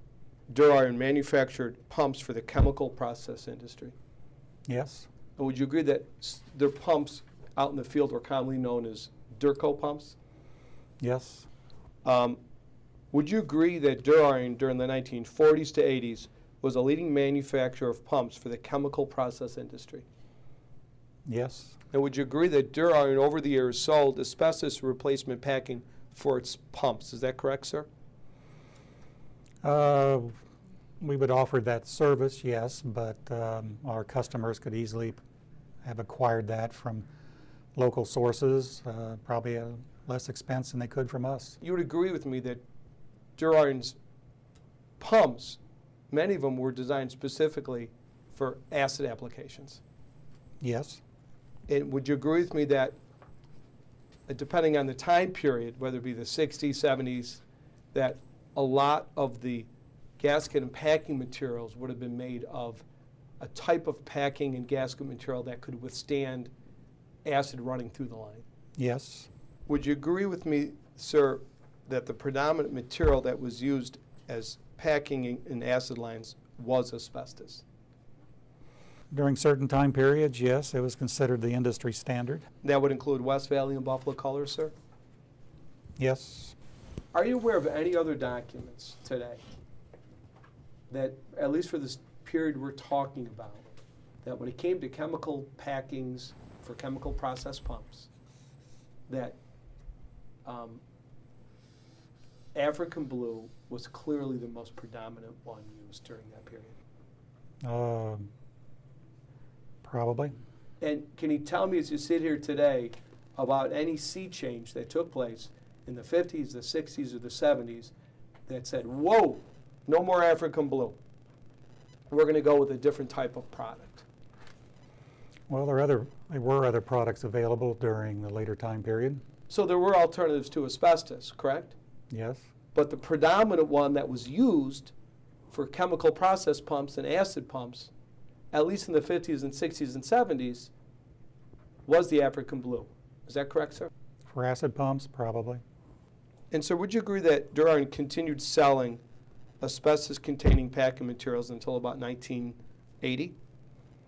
Duriron, manufactured pumps for the chemical process industry? Yes, And would you agree that s- their pumps out in the field were commonly known as Durco pumps? yes, Um, Would you agree that Duriron during the 1940s to 80s was a leading manufacturer of pumps for the chemical process industry? yes, And would you agree that Duriron over the years sold asbestos replacement packing for its pumps? Is that correct, sir? Uh, We would offer that service, yes, but um, our customers could easily have acquired that from local sources, uh, probably at less expense than they could from us. You would agree with me that Duriron's pumps, many of them were designed specifically for acid applications. Yes, And would you agree with me that, depending on the time period, whether it be the 60s, 70s, that a lot of the gasket and packing materials would have been made of a type of packing and gasket material that could withstand acid running through the line? yes, Would you agree with me, sir, that the predominant material that was used as packing in- in acid lines was asbestos? During certain time periods, yes, it was considered the industry standard. That would include West Valley and Buffalo Colors, sir? Yes, Are you aware of any other documents today that, at least for this period we're talking about, that when it came to chemical packings for chemical process pumps, that um, African blue was clearly the most predominant one used during that period? um, probably. And can you tell me, as you sit here today, about any sea change that took place in the 50s, the 60s, or the 70s that said, whoa, no more African blue? We're going to go with a different type of product. Well, there are other, there were other products available during the later time period. So there were alternatives to asbestos, correct? Yes, But the predominant one that was used for chemical process pumps and acid pumps, at least in the 50s and 60s and 70s, was the African blue. Is that correct, sir? for acid pumps, probably. And so would you agree that Duriron continued selling asbestos-containing packing materials until about 1980?